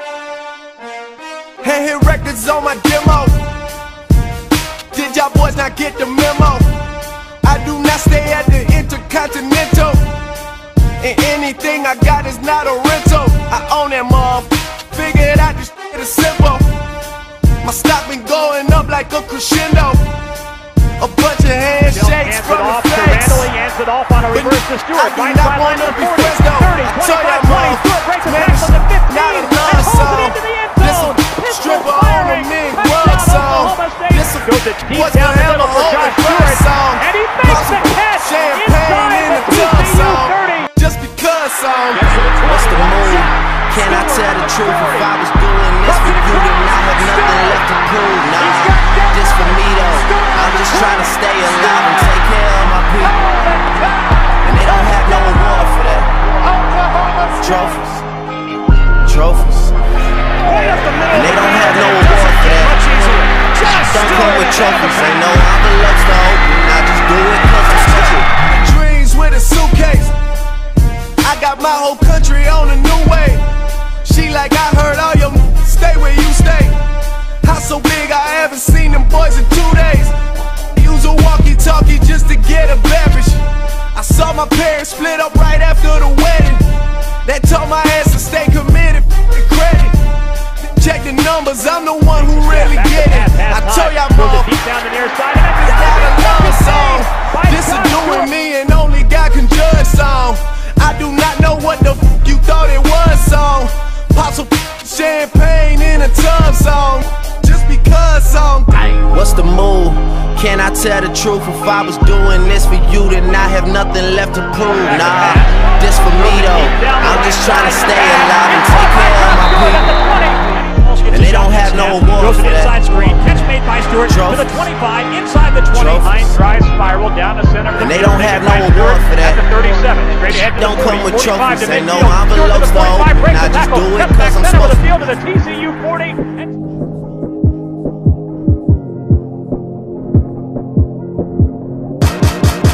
Hand hit records on my demo. Did y'all boys not get the memo? I do not stay at the Intercontinental. And anything I got is not a rental. I own that mom. Figured out this shit is simple. My stock been going up like a crescendo. A bunch of handshakes from the face. Randall, he hands it off on a reverse to Stewart. I do Right not sideline wanna be 40, friends, though. 30, 25, y'all, 20. Mom, Stewart breaks a man, tackle the 15 not a and love holds song. it into the end This zone. a Pistol stripper on a firing. Mig Touchdown, Rug song. Oklahoma State. This a Goes it deep what's down the the middle for hell Josh Stewart. song. And he makes the catch Champagne in inside the the TCU song. 30. Just because song. What's the move? Can I tell the truth? If I was doing this for you, then I have nothing left to prove. Nah, Trophies. Trophies. And they don't have no award for that. Don't come with trophies. Ain't no envelopes to open. I just do it cause I'm stupid. Dreams with a suitcase. I got my whole country on a new way. She like I heard all your stay where you stay. House so big I haven't seen them boys in two days. Use a walkie-talkie just to get a beverage. I saw my parents split up right after the wedding. That told my ass to stay committed. The credit. Check the numbers, I'm the one who really get it. pass, pass I high. told y'all, Throws mom, it deep down the near side. And not a love song. This is doing me and only God can judge song. I do not know what the f you thought it was song. Pop some champagne in a tub song. Just because song. What's the move? Can I tell the truth? If I was doing this for you, then I have nothing left to prove. Nah, just trying to stay alive and take care of my people. And they don't have no award for inside that. screen. Catch made by Stewart to the 25, inside the 20. Line drive spiral down to center. And they don't have no award for that. At the 37. Straight Don't come with 45 trophies. Ain't no midfield. Stewart to the envelopes 45, I the just do it cuts 'cause back I'm the supposed to.